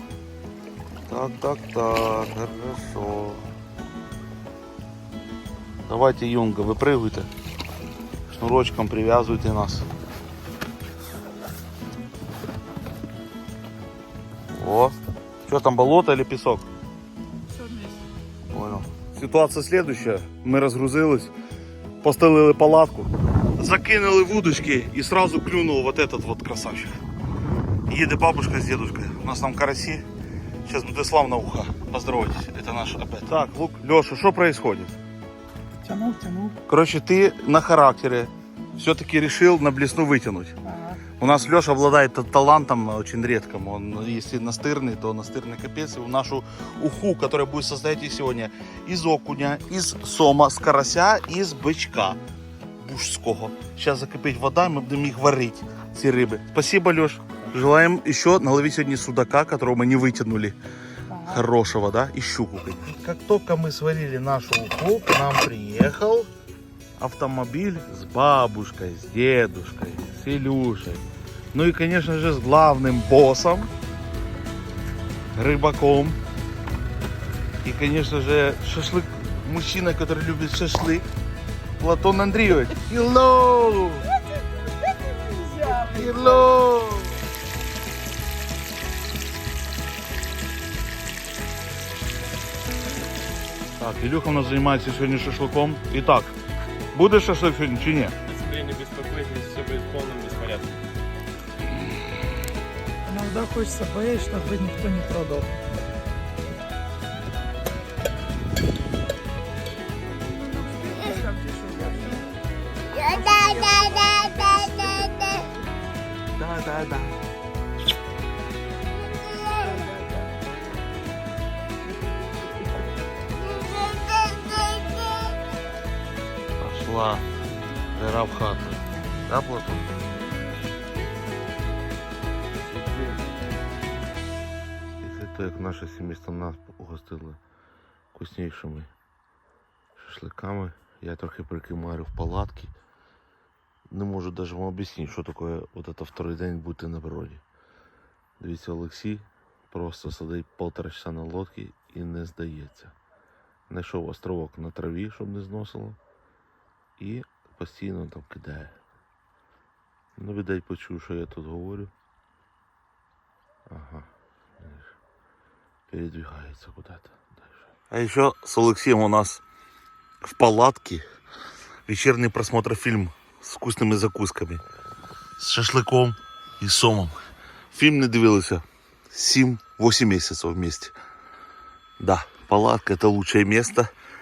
Так, так, так, хорошо. Давайте, Юнга, випригуйте. Шнурочком привязывайте нас. О, что там, болото или песок? Понял. Ситуация следующая. Мы разгрузились, постелили палатку, закинули в удочки и сразу клюнул вот этот вот красавчик. Едет бабушка с дедушкой. У нас там караси. Сейчас будет славно ухо. Поздоровайтесь. Это наш опять. Так, Лук, Леша, что происходит? Тянул, тянул. Короче, ты на характере все-таки решил на блесну вытянуть. Ага. У нас Леша обладает та- талантом очень редким. Он, если настырный, то настырный капец. И в нашу уху, которая будет состоять и сегодня из окуня, из сома, с карася из бычка бужского. Сейчас закипить вода, и мы будем их варить, эти рыбы. Спасибо, Леш. Желаем еще наловить сегодня судака, которого мы не вытянули. Ага. Хорошего, да? И щуку. конечно. Как только мы сварили нашу уху, к нам приехал автомобиль с бабушкой, с дедушкой, с Илюшей. Ну и, конечно же, с главным боссом, рыбаком. И, конечно же, шашлык, мужчина, который любит шашлык, Платон Андреевич. Hello! Hello! Так, Илюха у нас занимается сегодня шашлыком. Итак, будешь шашлык сегодня чи? О себе не беспокойтесь, все будет в полном беспорядке. Иногда хочется поесть, чтобы никто не продал. Да, да. Пошла в хату. Да, Платон? Після того, як наше сімейство нас угостило вкуснішими шашликами, я трохи прикимарю в палатки. не можу навіть вам об'яснити, що таке от це второй день бути на природі. Дивіться, Олексій просто сидить полтора часа на лодці і не здається. Знайшов островок на траві, щоб не зносило. і постійно там кидає. Ну, видать, почув, що я тут говорю. Ага. Передвигается куда-то дальше. А еще с Алексеем у нас в палатке вечерний просмотр фильм с вкусными закусками. З шашликом і сомом. Фільм не дивилися 7-8 місяців вместе. Да, палатка это лучшее место